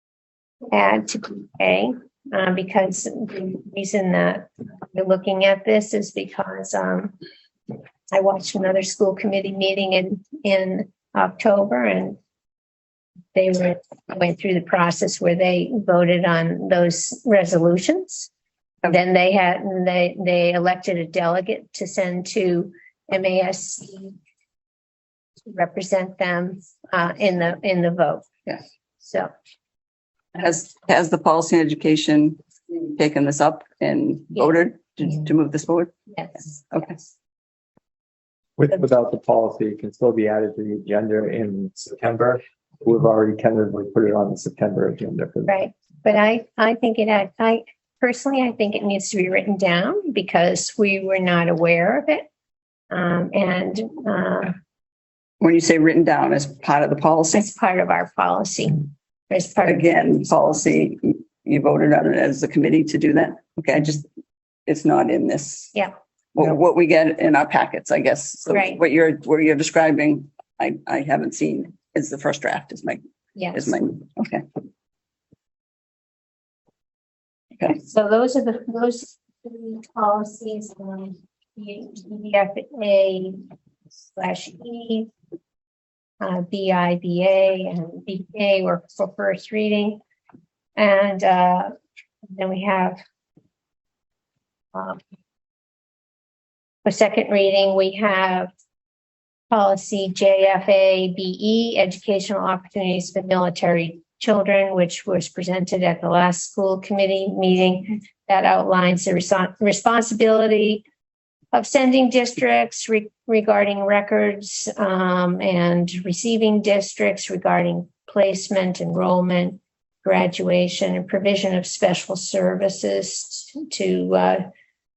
Add to PA, um, because the reason that we're looking at this is because, um. I watched another school committee meeting in, in October and. They were, went through the process where they voted on those resolutions. Okay. Then they had, they, they elected a delegate to send to MASC represent them uh in the in the vote. Yes. So Has, has the policy and education taken this up and voted to, to move this forward? yes. Okay. With, without the policy, it can still be added to the agenda in September. We've already tentatively put it on the September agenda. for- Right, but I I think it had, I personally, I think it needs to be written down because we were not aware of it. Um and uh When you say written down as part of the policy, as part of our policy, as part of again, policy, you voted on it as a committee to do that? Okay, I just, it's not in this. Yeah. What, what we get in our packets, I guess. So Right. What you're, what you're describing, I, I haven't seen. It's the first draft is my, is yes. my, okay. So those are the those three policies on EDFA slash E. uh, BIBA and BK were for first reading. And, uh, then we have, um, for second reading, we have policy JFA BE, E, educational opportunities for military children, which was presented at the last school committee meeting that outlines the reso- responsibility of sending districts re- regarding records um, and receiving districts regarding placement, enrollment, graduation, and provision of special services to uh,